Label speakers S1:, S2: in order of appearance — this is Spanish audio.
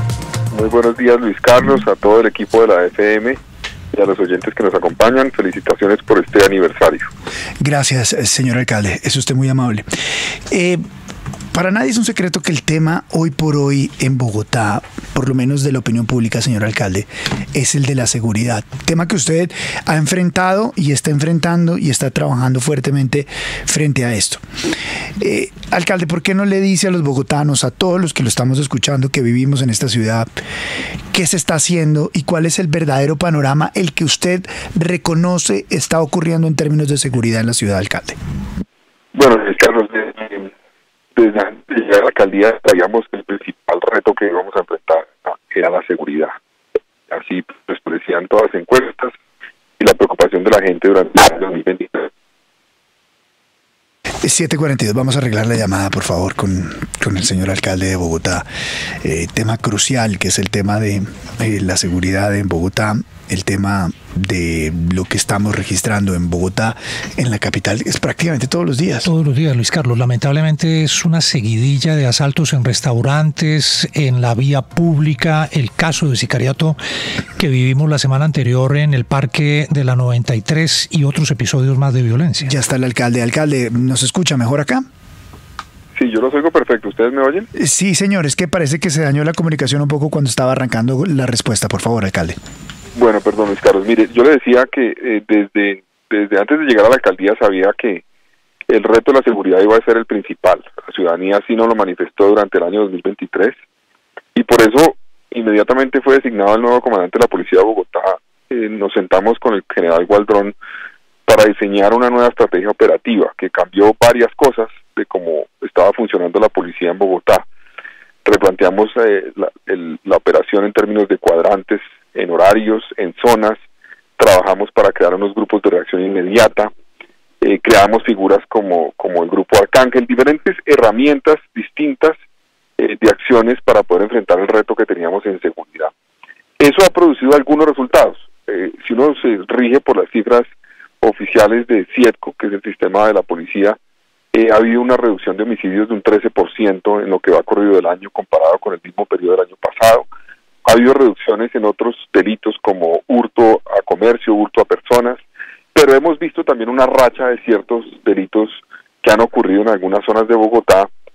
S1: Muy buenos días, Luis Carlos, a todo el equipo de la FM y a los oyentes que nos acompañan. Felicitaciones por este aniversario.
S2: Gracias, señor alcalde. Es usted muy amable. Eh, para nadie es un secreto que el tema hoy por hoy en Bogotá, por lo menos de la opinión pública, señor alcalde, es el de la seguridad. Tema que usted ha enfrentado y está enfrentando y está trabajando fuertemente frente a esto. Eh, alcalde, ¿por qué no le dice a los bogotanos, a todos los que lo estamos escuchando, que vivimos en esta ciudad, qué se está haciendo y cuál es el verdadero panorama, el que usted reconoce está ocurriendo en términos de seguridad en la ciudad, alcalde?
S1: Bueno, Carlos, desde de llegar a la alcaldía sabíamos que el principal reto que íbamos a enfrentar era la seguridad. Así pues todas las encuestas y la preocupación de la gente durante el 2023.
S2: 742, vamos a arreglar la llamada, por favor, con, con el señor alcalde de Bogotá. Eh, tema crucial, que es el tema de eh, la seguridad en Bogotá el tema de lo que estamos registrando en Bogotá, en la capital, es prácticamente todos los días.
S3: Todos los días, Luis Carlos. Lamentablemente es una seguidilla de asaltos en restaurantes, en la vía pública, el caso de sicariato que vivimos la semana anterior en el Parque de la 93 y otros episodios más de violencia.
S2: Ya está el alcalde. Alcalde, ¿nos escucha mejor acá?
S1: Sí, yo los oigo perfecto. ¿Ustedes me oyen?
S2: Sí, señor. Es que parece que se dañó la comunicación un poco cuando estaba arrancando la respuesta. Por favor, alcalde.
S1: Bueno, perdón, Luis Carlos. Mire, yo le decía que eh, desde, desde antes de llegar a la alcaldía sabía que el reto de la seguridad iba a ser el principal. La ciudadanía así no lo manifestó durante el año 2023 y por eso inmediatamente fue designado el nuevo comandante de la Policía de Bogotá. Eh, nos sentamos con el general Gualdrón para diseñar una nueva estrategia operativa que cambió varias cosas de cómo estaba funcionando la policía en Bogotá. Replanteamos eh, la operación en términos de cuadrantes, en horarios, en zonas, trabajamos para crear unos grupos de reacción inmediata, eh, creamos figuras como, como el grupo Arcángel, diferentes herramientas distintas eh, de acciones para poder enfrentar el reto que teníamos en seguridad. Eso ha producido algunos resultados. Eh, si uno se rige por las cifras oficiales de CIETCO, que es el sistema de la policía, ha habido una reducción de homicidios de un 13% en lo que va corrido del año comparado con el mismo periodo del año pasado. Ha habido reducciones en otros delitos como hurto a comercio, hurto a personas, pero hemos visto también una racha de ciertos delitos que han ocurrido en algunas zonas de Bogotá,